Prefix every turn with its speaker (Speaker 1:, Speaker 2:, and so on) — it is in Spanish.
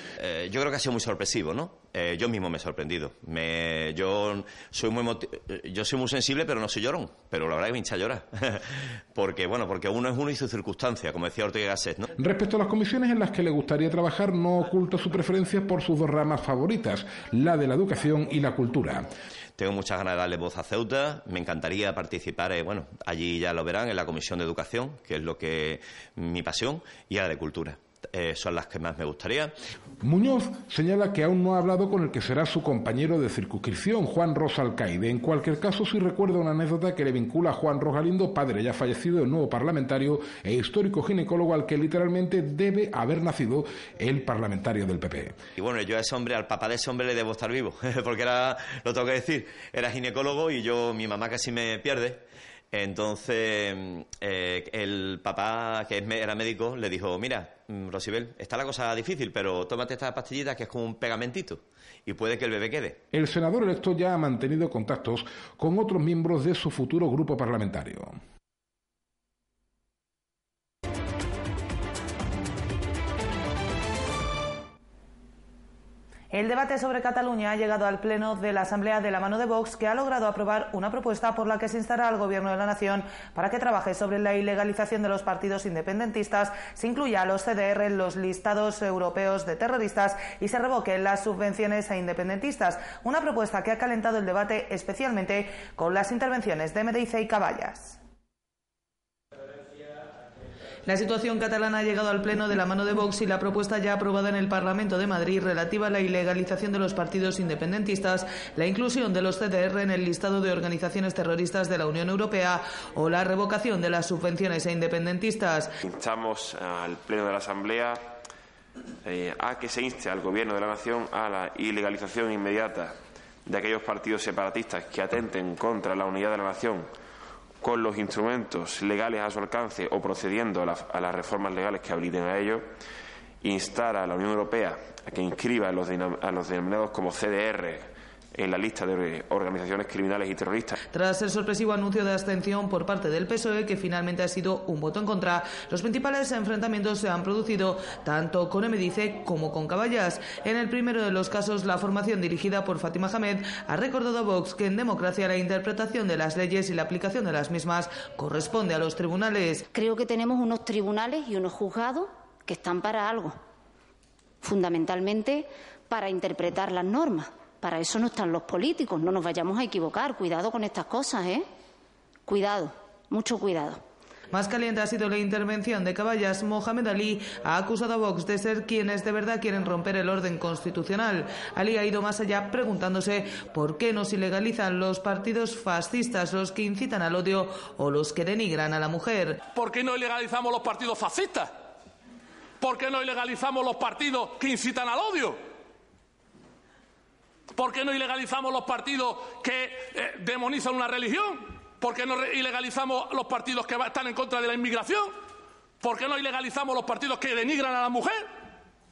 Speaker 1: Eh, yo creo que ha sido muy sorpresivo, ¿no? Eh, yo mismo me he sorprendido. Me, yo, soy muy yo soy muy sensible, pero no soy llorón. Pero la verdad es que me hincha a llorar. porque, bueno, porque uno es uno y su circunstancia, como decía Ortega Gasset. ¿no?
Speaker 2: Respecto a las comisiones en las que le gustaría trabajar, no oculta su preferencia por sus dos ramas favoritas, la de la educación y la cultura.
Speaker 1: Tengo muchas ganas de darle voz a Ceuta. Me encantaría participar, eh, bueno, allí ya lo verán, en la Comisión de Educación, que es lo que mi pasión, y a la de Cultura. Eh, son las que más me gustaría.
Speaker 2: Muñoz señala que aún no ha hablado con el que será su compañero de circunscripción, Juan Rosalcaide. En cualquier caso, sí recuerda una anécdota que le vincula a Juan Rosalindo, padre ya fallecido, el nuevo parlamentario e histórico ginecólogo al que literalmente debe haber nacido el parlamentario del PP.
Speaker 1: Y bueno, yo a ese hombre, al papá de ese hombre le debo estar vivo, porque era, lo tengo que decir, era ginecólogo y yo, mi mamá casi me pierde entonces, eh, el papá, que era médico, le dijo, mira, mm, Rosibel, está la cosa difícil, pero tómate esta pastillita que es como un pegamentito y puede que el bebé quede.
Speaker 2: El senador electo ya ha mantenido contactos con otros miembros de su futuro grupo parlamentario.
Speaker 3: El debate sobre Cataluña ha llegado al Pleno de la Asamblea de la mano de Vox, que ha logrado aprobar una propuesta por la que se instará al Gobierno de la Nación para que trabaje sobre la ilegalización de los partidos independentistas, se incluya a los CDR en los listados europeos de terroristas y se revoquen las subvenciones a independentistas. Una propuesta que ha calentado el debate especialmente con las intervenciones de Medice y Caballas. La situación catalana ha llegado al Pleno de la mano de Vox y la propuesta ya aprobada en el Parlamento de Madrid relativa a la ilegalización de los partidos independentistas, la inclusión de los CDR en el listado de organizaciones terroristas de la Unión Europea o la revocación de las subvenciones a independentistas.
Speaker 4: Instamos al Pleno de la Asamblea eh, a que se inste al Gobierno de la Nación a la ilegalización inmediata de aquellos partidos separatistas que atenten contra la unidad de la nación con los instrumentos legales a su alcance o procediendo a, las reformas legales que habiliten a ello instar a la Unión Europea a que inscriba a los, a los denominados como CDR en la lista de organizaciones criminales y terroristas.
Speaker 3: Tras el sorpresivo anuncio de abstención por parte del PSOE, que finalmente ha sido un voto en contra, los principales enfrentamientos se han producido tanto con Emedice como con Caballas. En el primero de los casos, la formación dirigida por Fátima Hamed ha recordado a Vox que en democracia la interpretación de las leyes y la aplicación de las mismas corresponde a los tribunales.
Speaker 5: Creo que tenemos unos tribunales y unos juzgados que están para algo, fundamentalmente para interpretar las normas. Para eso no están los políticos, no nos vayamos a equivocar. Cuidado con estas cosas, ¿eh? Cuidado, mucho cuidado.
Speaker 3: Más caliente ha sido la intervención de Caballas. Mohamed Ali ha acusado a Vox de ser quienes de verdad quieren romper el orden constitucional. Ali ha ido más allá preguntándose por qué no se ilegalizan los partidos fascistas, los que incitan al odio o los que denigran a la mujer.
Speaker 6: ¿Por qué no ilegalizamos los partidos fascistas? ¿Por qué no ilegalizamos los partidos que incitan al odio? ¿Por qué no ilegalizamos los partidos que eh, demonizan una religión? ¿Por qué no ilegalizamos los partidos que están en contra de la inmigración? ¿Por qué no ilegalizamos los partidos que denigran a la mujer?